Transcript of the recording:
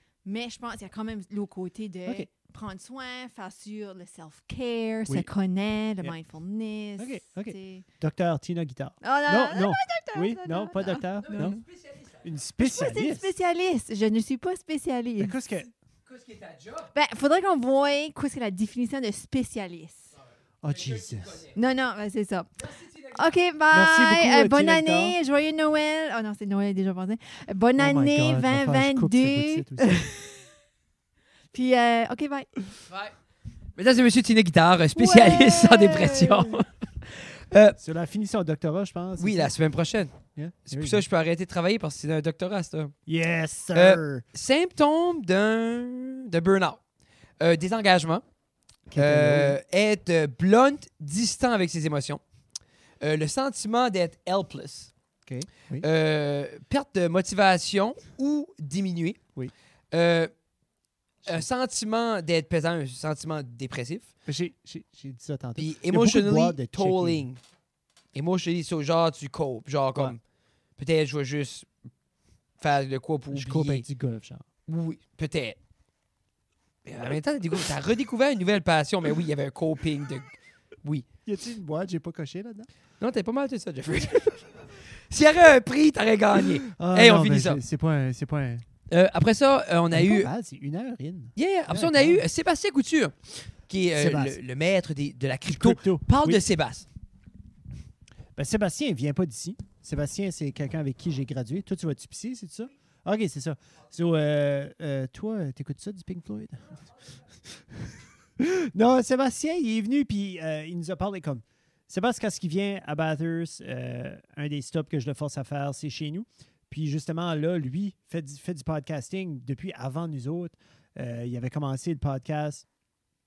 Mais je pense qu'il y a quand même l'autre côté de OK. prendre soin, faire sur le self-care, Oui. se connaître, le Yeah. mindfulness. OK, OK. tu sais. Docteur Tina Guitar. Oh là là, non, non. docteur, Ah, Oui, non, non, non, Ah, pas non. docteur. Non, Non. mais spécialiste. hein. Une Moi, c'est une spécialiste. spécialiste. Je ne suis pas Mais spécialiste. qu'est-ce que. Qu'est-ce qui est ta job? Ben, faudrait qu'on voie qu'est-ce que la définition de spécialiste. Oh, Quelqu'un qui Jesus. connaît. Non, non, ben, c'est ça. Merci, Tina. OK, bye. Merci beaucoup, Euh, euh, bonne Tina année. Joyeux Noël. Oh non, c'est Noël déjà passé. Euh, bonne Oh my année God, va falloir que je coupe ce 2022. bout de site aussi. Puis, euh, OK, bye. Ouais. Mesdames et messieurs, Tina Guitare, spécialiste en Ouais. dépression. Sur la finition au doctorat, je pense. Oui, la semaine prochaine. Yeah, C'est there pour you ça go. que je peux arrêter de travailler parce que c'est un doctorat, ça. Yes, sir. Euh, Symptômes d'un de burn-out. Euh, désengagement. Euh, être blunt, distant avec ses émotions. Euh, le sentiment d'être helpless. OK, oui. Euh, perte de motivation ou diminuée. Oui. Euh, un sentiment d'être pesant, un sentiment dépressif. J'ai j'ai- j'ai dit ça tantôt. Puis y a beaucoup de emotionally boîtes de checking. tolling. Emotionally, so, genre tu copes. Genre comme peut-être je vais juste faire de quoi pour Je coupe oublier. avec du golf, genre. Oui, peut-être. Mais en même temps, tu as redécouvert une nouvelle passion, mais oui, il y avait un coping de. Oui. Y a-t-il une boîte j'ai pas coché là-dedans? Non, t'es pas mal tout ça, Jeffrey. S'il y avait un prix, t'aurais gagné. Hey, on Ah, non, finit mais ça. c'est- C'est pas un. C'est pas un. Euh, après ça, euh, on a C'est pas eu. mal, C'est une heure in. Yeah, après ça, on a eu euh, Sébastien Couture, qui est euh, Sébastien. le, le maître des- de la crypto. Parle Oui. de Sébastien. Ben, Sébastien, il vient pas d'ici. Sébastien, c'est quelqu'un avec qui j'ai gradué. Toi, tu vas-tu pisser, c'est ça? OK, c'est ça. So, euh, euh, toi, euh, t'écoutes ça du Pink Floyd? non, Sébastien, il est venu, puis euh, il nous a parlé comme... Sébastien, quand il vient à Bathurst, euh, un des stops que je le force à faire, c'est chez nous. Puis justement, là, lui, fait du, fait du podcasting depuis avant nous autres. Euh, il avait commencé le podcast